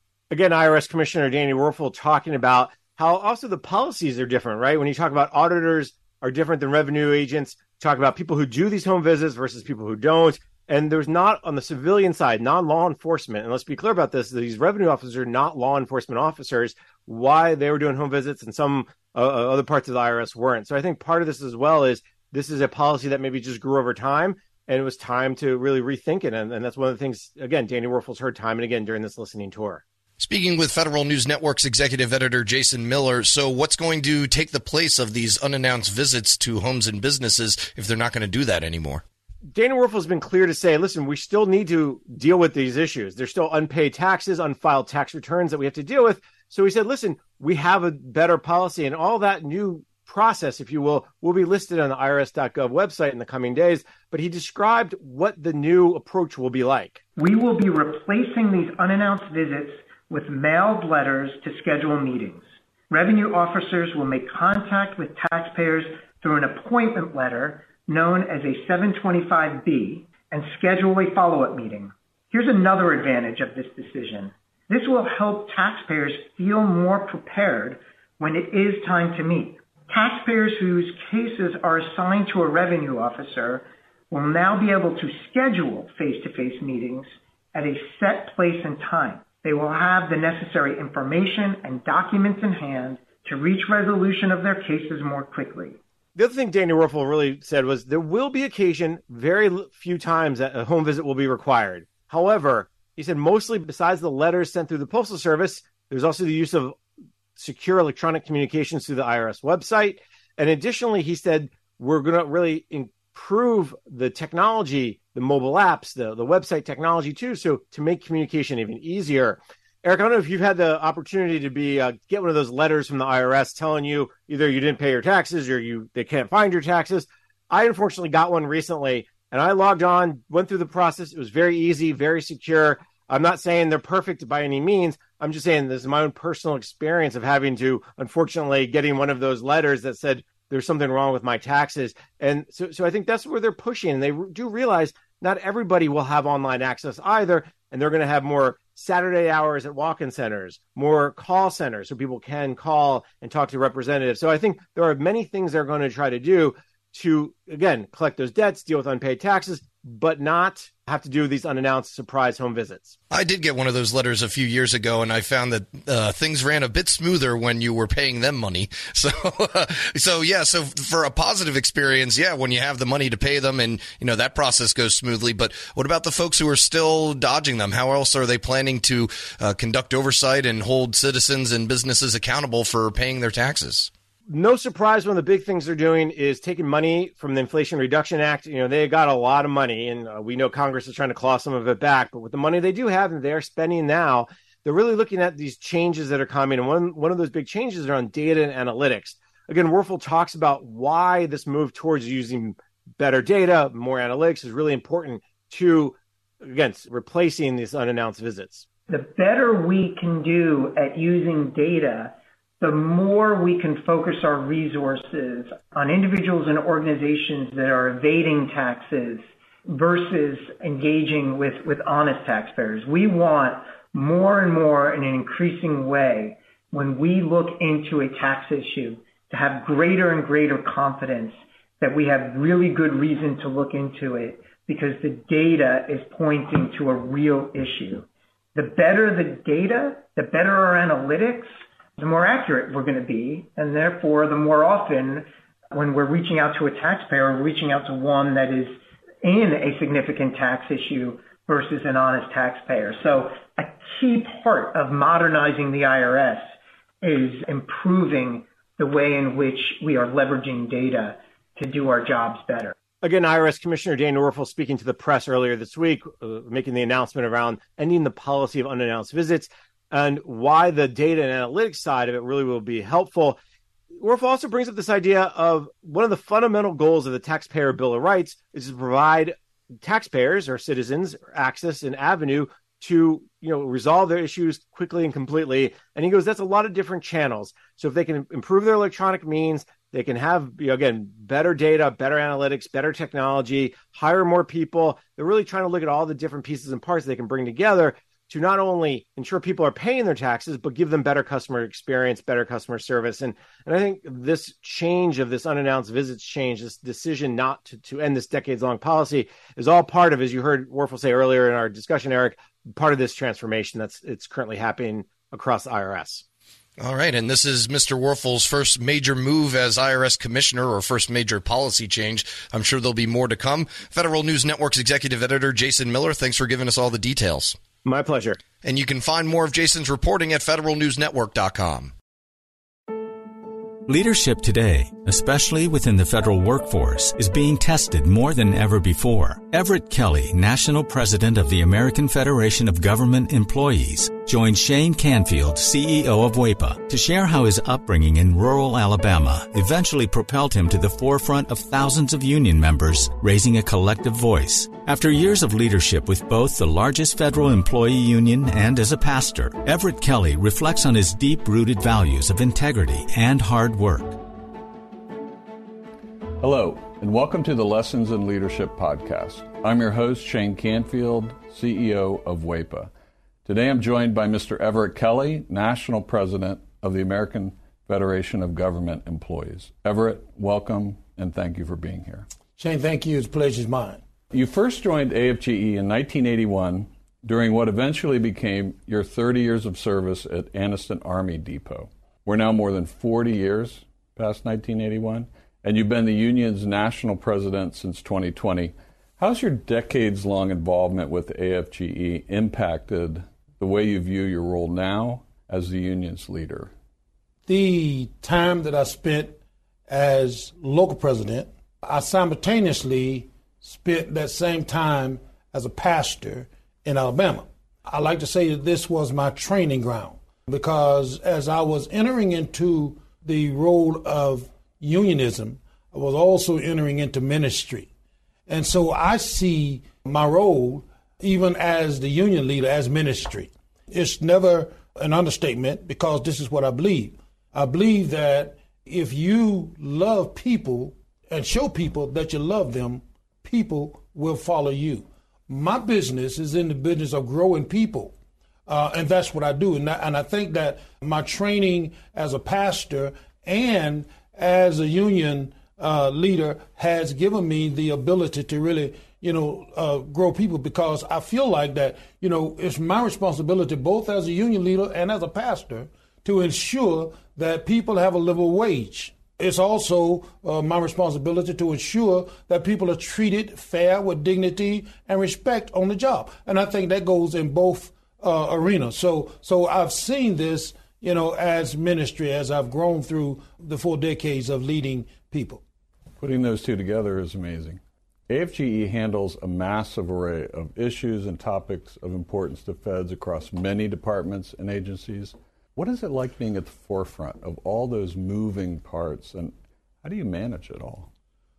Again, IRS Commissioner Danny Werfel talking about how also the policies are different, right? When you talk about auditors are different than revenue agents, talk about people who do these home visits versus people who don't. And there's not on the civilian side, non law enforcement. And let's be clear about this: these revenue officers are not law enforcement officers. Why they were doing home visits and some uh, uh other parts of the IRS weren't. So I think part of this as well is this is a policy that maybe just grew over time, and it was time to really rethink it. And, and that's one of the things again, Danny Werfel's heard time and again during this listening tour. Speaking with Federal News Network's executive editor Jason Miller, so what's going to take the place of these unannounced visits to homes and businesses if they're not going to do that anymore? Danny Werfel has been clear to say, listen, we still need to deal with these issues. There's still unpaid taxes, unfiled tax returns that we have to deal with. So he said, listen, we have a better policy and all that new process, if you will, will be listed on the irs.gov website in the coming days. But he described what the new approach will be like. We will be replacing these unannounced visits with mailed letters to schedule meetings. Revenue officers will make contact with taxpayers through an appointment letter known as a 725B and schedule a follow-up meeting. Here's another advantage of this decision. This will help taxpayers feel more prepared when it is time to meet. Taxpayers whose cases are assigned to a revenue officer will now be able to schedule face-to-face meetings at a set place and time. They will have the necessary information and documents in hand to reach resolution of their cases more quickly the other thing Danny Werfel really said was there will be occasion, very few times that a home visit will be required. However, he said mostly besides the letters sent through the postal service, there's also the use of secure electronic communications through the IRS website. And additionally, he said we're going to really improve the technology, the mobile apps, the, the website technology too, so to make communication even easier. Eric, I don't know if you've had the opportunity to be uh, get one of those letters from the IRS telling you either you didn't pay your taxes or you they can't find your taxes. I unfortunately got one recently, and I logged on, went through the process. It was very easy, very secure. I'm not saying they're perfect by any means. I'm just saying this is my own personal experience of having to, unfortunately, getting one of those letters that said there's something wrong with my taxes. And so, so I think that's where they're pushing. And they do realize not everybody will have online access either. And they're going to have more Saturday hours at walk in centers, more call centers so people can call and talk to representatives. So I think there are many things they're going to try to do to, again, collect those debts, deal with unpaid taxes, but not have to do these unannounced surprise home visits. I did get one of those letters a few years ago, and I found that uh, things ran a bit smoother when you were paying them money. So, uh, so yeah, so for a positive experience, yeah, when you have the money to pay them, and you know that process goes smoothly. But what about the folks who are still dodging them? How else are they planning to uh, conduct oversight and hold citizens and businesses accountable for paying their taxes? No surprise one of the big things they're doing is taking money from the Inflation Reduction Act. You know, they got a lot of money, and uh, we know Congress is trying to claw some of it back. But with the money they do have and they're spending now, they're really looking at these changes that are coming. And one, one of those big changes are on data and analytics. Again, Werfel talks about why this move towards using better data, more analytics is really important to, again, replacing these unannounced visits. The better we can do at using data the more we can focus our resources on individuals and organizations that are evading taxes versus engaging with, with honest taxpayers. We want more and more in an increasing way when we look into a tax issue to have greater and greater confidence that we have really good reason to look into it because the data is pointing to a real issue. The better the data, the better our analytics, the more accurate we're going to be. And therefore, the more often when we're reaching out to a taxpayer, we're reaching out to one that is in a significant tax issue versus an honest taxpayer. So a key part of modernizing the IRS is improving the way in which we are leveraging data to do our jobs better. Again, IRS Commissioner Daniel Werfel speaking to the press earlier this week, uh, making the announcement around ending the policy of unannounced visits and why the data and analytics side of it really will be helpful. Werfel also brings up this idea of one of the fundamental goals of the Taxpayer Bill of Rights is to provide taxpayers or citizens access and avenue to you know resolve their issues quickly and completely. And he goes that's a lot of different channels. So if they can improve their electronic means they can have you know, again better data better analytics better technology hire more people. They're really trying to look at all the different pieces and parts they can bring together to not only ensure people are paying their taxes, but give them better customer experience, better customer service. And and I think this change of this unannounced visits change, this decision not to, to end this decades long policy is all part of, as you heard Werfel say earlier in our discussion, Eric, part of this transformation that's it's currently happening across IRS. All right, and this is Mr. Werfel's first major move as IRS commissioner or first major policy change. I'm sure there'll be more to come. Federal News Network's executive editor Jason Miller, thanks for giving us all the details. My pleasure. And you can find more of Jason's reporting at federalnewsnetwork.com. Leadership today, especially within the federal workforce, is being tested more than ever before. Everett Kelly, National President of the American Federation of Government Employees, joined Shane Canfield, CEO of WEPA, to share how his upbringing in rural Alabama eventually propelled him to the forefront of thousands of union members, raising a collective voice. After years of leadership with both the largest federal employee union and as a pastor, Everett Kelly reflects on his deep rooted values of integrity and hard work. Hello, and welcome to the Lessons in Leadership podcast. I'm your host, Shane Canfield, CEO of WEPA. Today I'm joined by Mr. Everett Kelly, National President of the American Federation of Government Employees. Everett, welcome and thank you for being here. Shane, thank you. It's a pleasure's mine. You first joined AFGE in 1981 during what eventually became your 30 years of service at Anniston Army Depot. We're now more than 40 years past 1981, and you've been the union's national president since 2020. How's your decades long involvement with AFGE impacted the way you view your role now as the union's leader? The time that I spent as local president, I simultaneously spent that same time as a pastor in Alabama. I like to say that this was my training ground because as I was entering into the role of unionism, I was also entering into ministry. And so I see my role, even as the union leader, as ministry. It's never an understatement because this is what I believe. I believe that if you love people and show people that you love them, people will follow you. My business is in the business of growing people. Uh, and that's what I do. And, that, and I think that my training as a pastor and as a union uh, leader has given me the ability to really, you know, uh, grow people because I feel like that, you know, it's my responsibility both as a union leader and as a pastor to ensure that people have a livable wage. It's also uh, my responsibility to ensure that people are treated fair with dignity and respect on the job. And I think that goes in both uh, arenas. So, so I've seen this, you know, as ministry as I've grown through the four decades of leading people. Putting those two together is amazing. AFGE handles a massive array of issues and topics of importance to feds across many departments and agencies. What is it like being at the forefront of all those moving parts, and how do you manage it all?